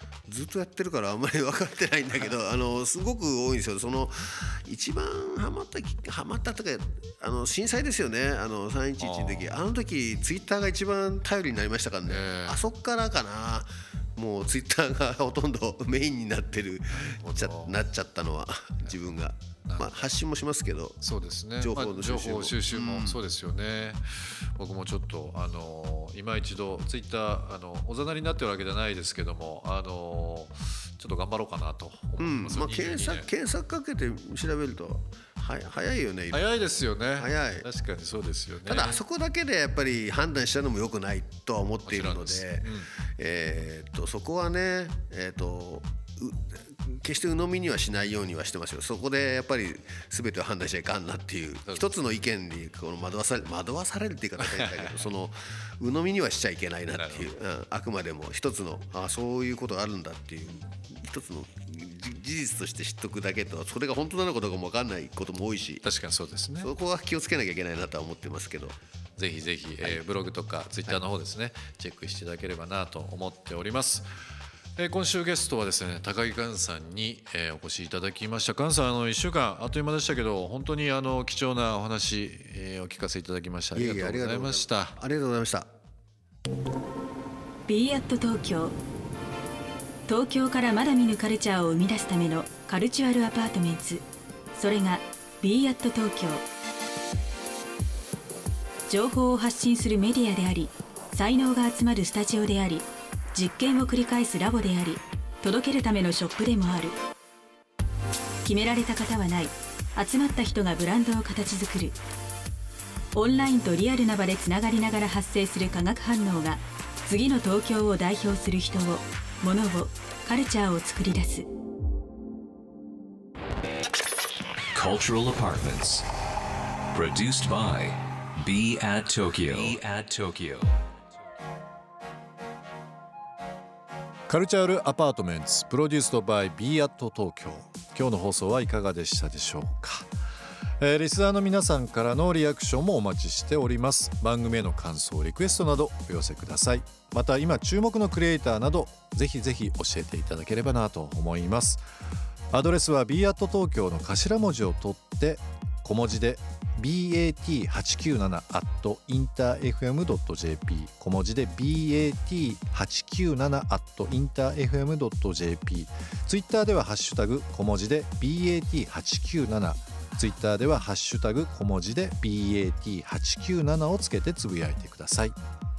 ずっとやってるからあんまり分かってないんだけど あのすごく多いんですよ。その一番ハマったきハマったとかあの震災ですよね。あの311の時。あの時ツイッターが一番頼りになりましたからね、ええ。あそっからかな。もうツイッターがほとんどメインになってる。ちゃなっちゃったのは自分が、まあ、発信もしますけどそうですね。情報のまあ収集も情報収集もそうですよね。僕もちょっとあの今一度ツイッターあのおざなりになってるわけじゃないですけども、あのちょっと頑張ろうかなと思います。うんまあ、22検索年検索かけて調べるとは早いよね早いですよね。早い確かにそうですよね。ただあそこだけでやっぱり判断しちゃうのも良くないとは思っているのでうんえーっとそこはねえーっとう決して鵜呑みにはしないようにはしてますよ。そこでやっぱり全てを判断しちゃいかんなっていう。一つの意見にこの惑わされ惑わされるって言い方変だけど その鵜呑みにはしちゃいけないなっていう、うん。あくまでも一つのあそういうことがあるんだっていう一つのじ事実として知っとくだけとそれが本当なのかどうかも分かんないことも多いし確かにそうですね。そこは気をつけなきゃいけないなとは思ってますけど。ぜひぜひ、えーブログとかツイッターの方ですね、チェックしていただければなと思っております。えー今週ゲストはですね高木寛さんに、えーお越しいただきました。寛さんあの1週間あっという間でしたけど本当にあの貴重なお話、えーお聞かせいただきましてありがとうございました。ありがとうございました。b アット東京。東京からまだ見ぬカルチャーを生み出すためのカルチュアルアパートメンツ。それが b アット東京。情報を発信するメディアであり才能が集まるスタジオであり実験を繰り返すラボであり届けるためのショップでもある決められた方はない集まった人がブランドを形作るオンラインとリアルな場でつながりながら発生する化学反応が次の東京を代表する人を物をカルチャーを作り出す Cultural Apartments. Produced by B at Tokyo. Be at Tokyo. カルチャールアパートメンツプロデュースドバイ b アット東京。今日の放送はいかがでしたでしょうか、えー、リスナーの皆さんからのリアクションもお待ちしております。番組への感想リクエストなどお寄せください。また今注目のクリエイターなどぜひぜひ教えていただければなと思います。アドレスは b アット東京の頭文字を取って小文字で bat897.interfm.jp 小文字で bat897.interfm.jp ツイッターではハッシュタグ小文字で bat897 ツイッターではハッシュタグ小文字で bat897 をつけてつぶやいてください。